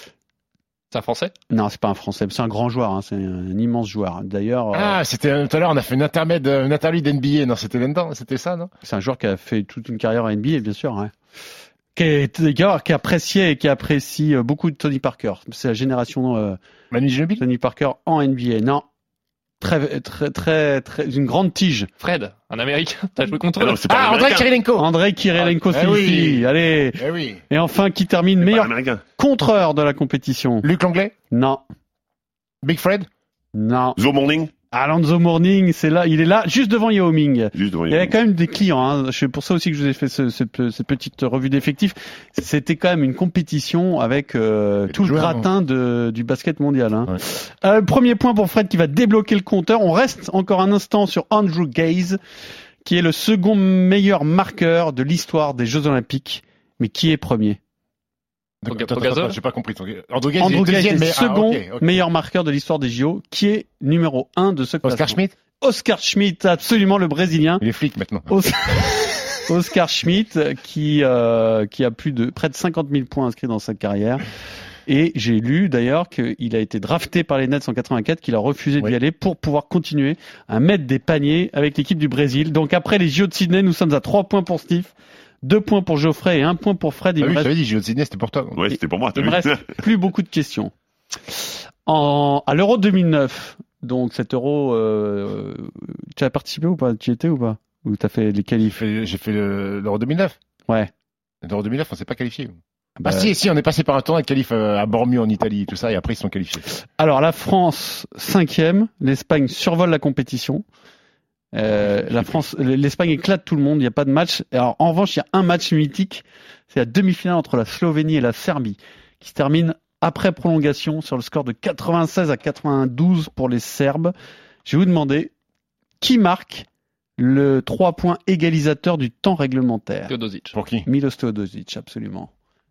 C'est un Français Non, c'est pas un français, c'est un grand joueur, hein, c'est un immense joueur. D'ailleurs, euh, Ah, c'était tout à l'heure, on a fait une intermède, euh, une interlude NBA. Non, c'était là-dedans. C'était ça, non c'est un joueur qui a fait toute une carrière à NBA, bien sûr. ouais. Qui est d'ailleurs qui appréciait et qui apprécie euh, beaucoup de Tony Parker. C'est la génération euh, Manu Ginobili. Tony Parker en NBA. Non, très, très, très, très, une grande tige. Fred, un Américain. T'as joué contre Ah non, eux c'est pas Ah, un André américain. Kirilenko. André Kirilenko, Ah, c'est eh une oui. fille. Allez. Eh oui. Et enfin, qui termine Pas un meilleur américain. contreur de la compétition. Luc Langlais. Non, Big Fred. non. Zo Morning Alonso Morning, c'est là, il est là, juste devant Yao Ming. Juste devant Il y avait lui. quand même des clients. Hein. C'est pour ça aussi que je vous ai fait ce- ce pe- cette petite revue d'effectifs. C'était quand même une compétition avec euh, des tout le joueurs, gratin de, du basket mondial. Hein. Ouais. Euh, premier point pour Fred qui va débloquer le compteur. On reste encore un instant sur Andrew Gaze, qui est le second meilleur marqueur de l'histoire des Jeux Olympiques. Mais qui est premier Donc, attends, Poga- attends, Pogazo attends, J'ai pas compris. ton- Andrew Gaze, il Andrew est Gaze est deuxième, mais ah, second ok, ok. meilleur marqueur de l'histoire des JO, qui est numéro un de ce classement. Oscar Schmidt. Oscar Schmidt, absolument le Brésilien. Il est flic maintenant. Os- Oscar Schmidt qui euh, qui a plus de près de 50 000 points inscrits dans sa carrière. Et j'ai lu d'ailleurs qu'il a été drafté par les Nets en 84, qu'il a refusé d'y Oui. aller pour pouvoir continuer à mettre des paniers avec l'équipe du Brésil. Donc après les JO de Sydney, nous sommes à 3 points pour Steve, 2 points pour Geoffrey et 1 point pour Fred. Il Ah me oui, je reste- t'avais dit, Gilles de Sydney, c'était pour toi. Ouais, c'était pour moi. t'as il me vu reste plus beaucoup de questions. En, à l'Euro 2009, donc cet Euro, euh, tu as participé ou pas Tu y étais ou pas Ou t'as fait les J'ai qualifs fait, j'ai fait le- l'Euro 2009. Ouais. L'Euro 2009, on s'est pas qualifié. Bah, ah si, si, on est passé par un tournoi de qualif euh, à Bormio en Italie, tout ça, et après ils se sont qualifiés. Alors la France cinquième, l'Espagne survole la compétition. Euh, la France, l'Espagne éclate tout le monde. Il n'y a pas de match. Alors en revanche, il y a un match mythique. C'est la demi-finale entre la Slovénie et la Serbie qui se termine après prolongation sur le score de 96 à 92 pour les Serbes. Je vais vous demander qui marque le 3 points égalisateur du temps réglementaire. Teodosic. Pour qui Milos Teodosic, absolument.